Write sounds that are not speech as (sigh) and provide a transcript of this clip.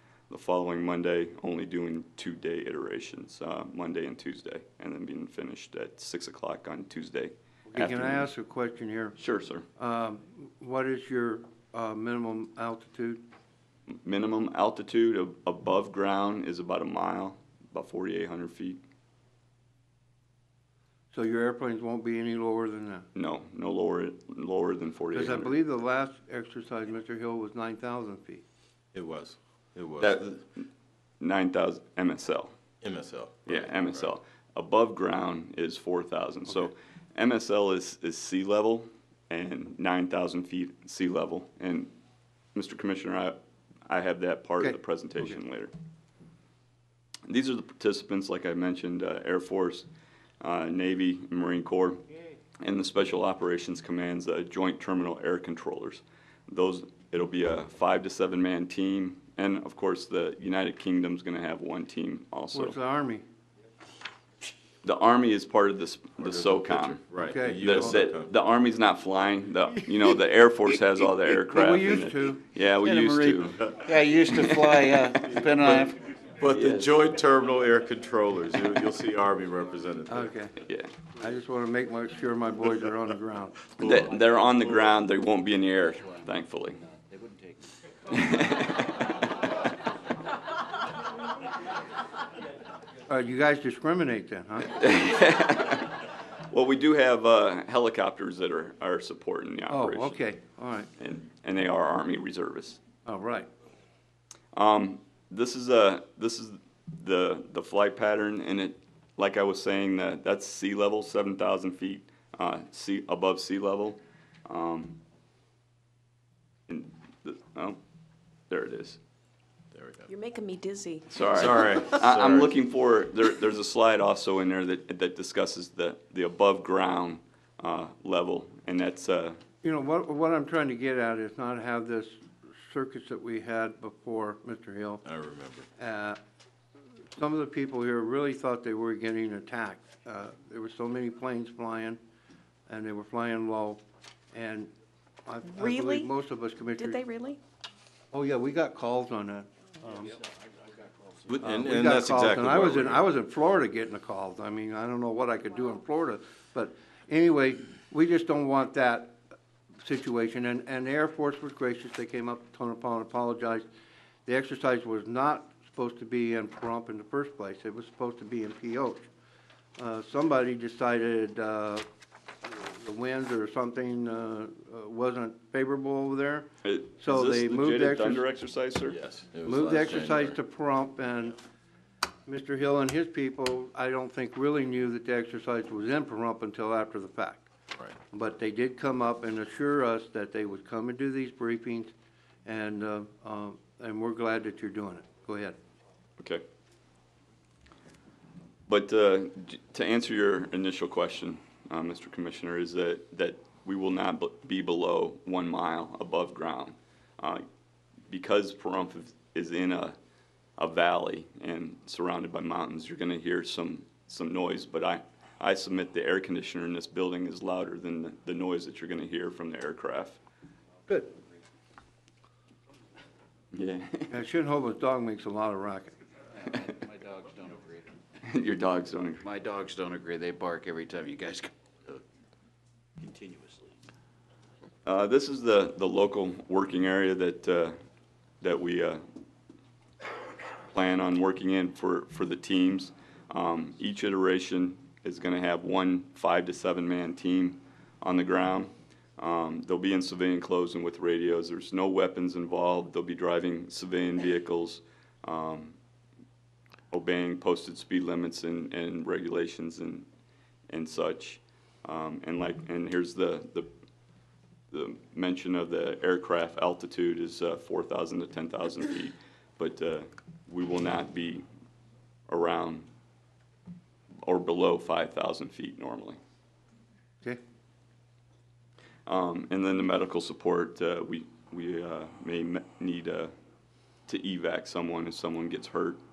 the following Monday, only doing two-day iterations, uh, Monday and Tuesday, and then being finished at 6 o'clock on Tuesday Hey, Can I afternoon. ask a question here? Sure, sir. Um, What is your uh, minimum altitude? Minimum altitude of above ground is about a mile, about 4,800 feet. So your airplanes won't be any lower than that? No, no lower, lower than 4,800. Because I believe the last exercise, Mr. Hill, was 9,000 feet. It was, it was. That- 9,000 MSL. MSL. Yeah, right, MSL. right. Above ground is 4,000. So MSL is, is sea level and 9,000 feet sea level. And Mr. Commissioner, I, I have that part of Okay. the presentation later. These are the participants, like I mentioned, uh, Air Force, uh, Navy, Marine Corps, and the Special Operations Command's uh, Joint Terminal Air Controllers. Those, it'll be a five to seven man team. And of course, the United Kingdom's going to have one team also. Where's the Army? The Army is part of this, the There's a picture, SOCOM. Right. Okay. The, the, the Army's not flying, the, you know, the Air Force has all the aircraft. we and used the- to. Yeah, we Yeah, used Marie. to. Yeah, I used to fly, (laughs) uh, been on, But the Yes. Joint Terminal Air Controllers, you- you'll see Army represented there. Okay, Yeah. I just want to make my- sure my boys are on the ground. They, they're on the ground, they won't be in the air, thankfully. they wouldn't take me. Uh, You guys discriminate then, (laughs) huh? Well, we do have, uh, helicopters that are, are supporting the Oh, operation. okay, all right, And, and they are Army reservists. all right. Um, this is a, this is the, the flight pattern and it, like I was saying, that, that's sea level, seven thousand feet, uh, sea, above sea level. Um, and, the- oh, there it is. There we go. You're making me dizzy. Sorry. Sorry, (laughs) I, I'm sorry. looking for, there, there's a slide also in there that, that discusses the, the above ground, uh, level. And that's, uh, You know, what, what I'm trying to get at is not have this circus that we had before, Mr. Hill. I remember. uh, some of the people here really thought they were getting attacked. Uh, There were so many planes flying, and they were flying low, and I I Really? believe most of us Did they commissioners. really? Oh, yeah, we got calls on that. But- Uh, And, we and got that's calls, exactly and I why was we're in, here. I was in Florida getting the calls. I mean, I don't know what I could do in Florida, but anyway, we just don't want that situation. And, and the Air Force was gracious. They came up, to Tonopah, and apologized. The exercise was not supposed to be in Pahrump in the first place. It was supposed to be in Pioche. Uh, somebody decided, uh, the winds or something, uh, uh, wasn't favorable over there. is So they this moved legit the a exercise- Thunder exercise, sir? Yes. it was Move the last exercise to January. Pahrump, and Mr. Hill and his people, I don't think really knew that the exercise was in Pahrump until after the fact. Right. But they did come up and assure us that they would come and do these briefings, and, uh, um, and we're glad that you're doing it. Go ahead. Okay. But uh, j- to answer your initial question, uh, Mr. Commissioner, is that, that we will not b- be below one mile above ground. Uh, Because Pahrump is- is in a, a valley and surrounded by mountains, you're going to hear some, some noise. But I, I submit the air conditioner in this building is louder than the- the noise that you're going to hear from the aircraft. Good. Yeah, (laughs) And Shinhobin's dog makes a lot of racket. My dogs don't agree. your dogs don't agree. My dogs don't agree. They bark every time you guys come. Continuously. Uh, this is the, the local working area that, uh, that we, uh, plan on working in for, for the teams. Um, each iteration is gonna have one five to seven man team on the ground. Um, they'll be in civilian clothes and with radios. There's no weapons involved. They'll be driving civilian vehicles, um, obeying posted speed limits and, and regulations and, and such. Um, and like, and here's the, the the mention of the aircraft altitude is uh, 4,000 to 10,000 feet, but uh, we will not be around or below 5,000 feet normally. Okay? Um, And then the medical support, uh, we, we uh, may me- need uh, to evac someone if someone gets hurt,